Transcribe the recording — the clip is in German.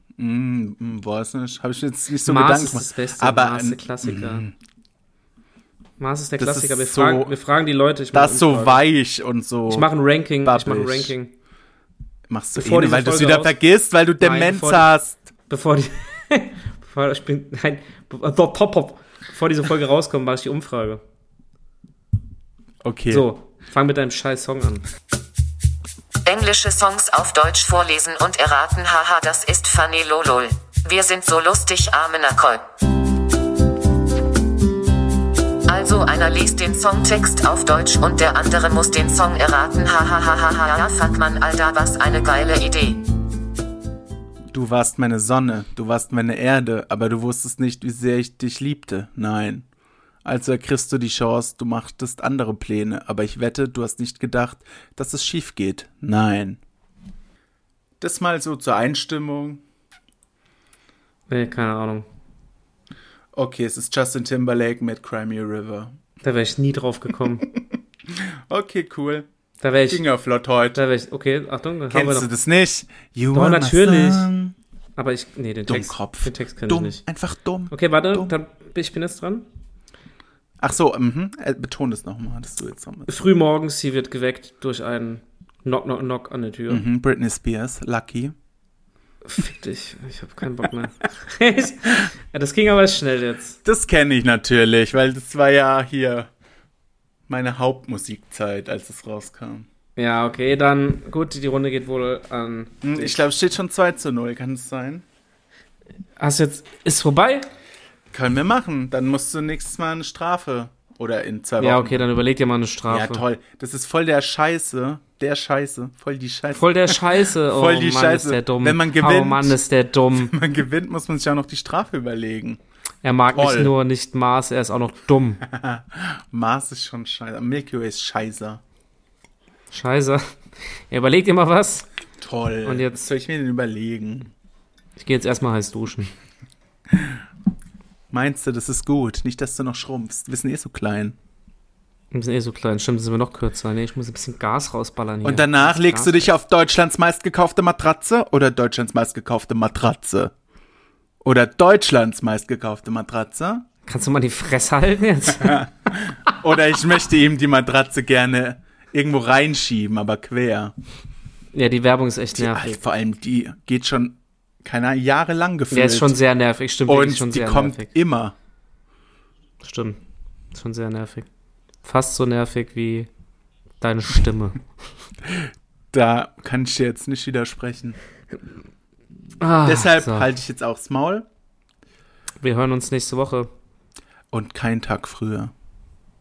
Mm, mm, weiß nicht. Habe ich mir jetzt nicht so Mars Gedanken ist das Beste. Aber Mars ist der ähm, Klassiker. Mars ist der Das Klassiker. ist Wir, so- fragen, wir fragen die Leute. Ich das mach ist so Umfragen. weich und so. Ich mache ein Ranking. Ich mache ein babbelig. Ranking. Machst du eh, bevor nicht, diese weil du es Folge wieder raus- vergisst, weil du Demenz bevor die- hast. Bevor die. bevor ich bin. Nein. be- Top, top, top. Bevor diese Folge rauskommt, mache ich die Umfrage. Okay. So, fang mit deinem scheiß Song an. Englische Songs auf Deutsch vorlesen und erraten. Haha, das ist funny lolol. Wir sind so lustig, arme Nacol. Also einer liest den Songtext auf Deutsch und der andere muss den Song erraten. Hahaha, fand man Alter, was eine geile Idee. Du warst meine Sonne, du warst meine Erde, aber du wusstest nicht, wie sehr ich dich liebte. Nein. Also ergriffst du die Chance, du machtest andere Pläne, aber ich wette, du hast nicht gedacht, dass es schief geht. Nein. Das mal so zur Einstimmung. Nee, keine Ahnung. Okay, es ist Justin Timberlake mit Crimea River. Da wäre ich nie drauf gekommen. Okay, cool. Da wäre ich. Ging ja flott heute. Da wäre ich. Okay, Achtung, haben wir Kennst du noch. das nicht? You Doch, are my natürlich. sun. Aber ich. Nee, den Text. Dummkopf. Den Text kenne ich Dumm, nicht. einfach dumm. Okay, warte, Dumm. dann, ich bin jetzt dran. Ach so, mhm. Äh, betone es nochmal, dass du jetzt nochmal. Frühmorgens, sie wird geweckt durch einen Knock, Knock, Knock an der Tür. Mhm. Britney Spears, Lucky. Fick dich, ich habe keinen Bock mehr. Ich- ja, das ging aber schnell jetzt. Das kenne ich natürlich, weil das war ja hier meine Hauptmusikzeit, als es rauskam. Ja, okay, dann gut, die Runde geht wohl an. Hm, Ich glaube, es steht schon 2 zu 0, kann es sein? Hast du jetzt. Ist vorbei? Können wir machen. Dann musst du nächstes Mal eine Strafe. Oder in zwei Wochen. Ja, okay, dann überleg dir mal eine Strafe. Ja, toll. Das ist voll der Scheiße. Der Scheiße. Voll die Scheiße. Voll der Scheiße. Oh Voll die Mann, Scheiße. ist der dumm. Wenn man Oh gewinnt. Mann, ist der dumm. Wenn man gewinnt, muss man sich auch noch die Strafe überlegen. Er mag Toll. nicht nur nicht Maß, er ist auch noch dumm. Mars ist schon scheiße. Milky Way ist scheiße. Scheiße. Ja, überleg dir mal was. Toll. Und jetzt- Was soll ich mir denn überlegen? Ich gehe jetzt erstmal heiß duschen. Meinst du, das ist gut? Nicht, dass du noch schrumpfst. Wir sind eh so klein. Wir sind eh so klein. Stimmt, sind wir noch kürzer. Nee, ich muss ein bisschen Gas rausballern hier. Und danach Das legst du Gas. dich auf Deutschlands meistgekaufte Matratze oder Deutschlands meistgekaufte Matratze? Oder Deutschlands meistgekaufte Matratze? Kannst du mal die Fresse halten jetzt? Oder ich möchte ihm die Matratze gerne irgendwo reinschieben, aber quer. ja, die Werbung ist echt Die, ah, nervig. vor allem die geht schon keiner jahrelang gefühlt. Der ist schon sehr nervig. Stimmt, die ist und schon die sehr kommt nervig. immer. Stimmt. Ist Schon sehr nervig. Fast so nervig wie deine Stimme. Da kann ich dir jetzt nicht widersprechen. Ah, Deshalb halt so. halte ich jetzt auch das Maul Wir hören uns nächste Woche. und keinen Tag früher.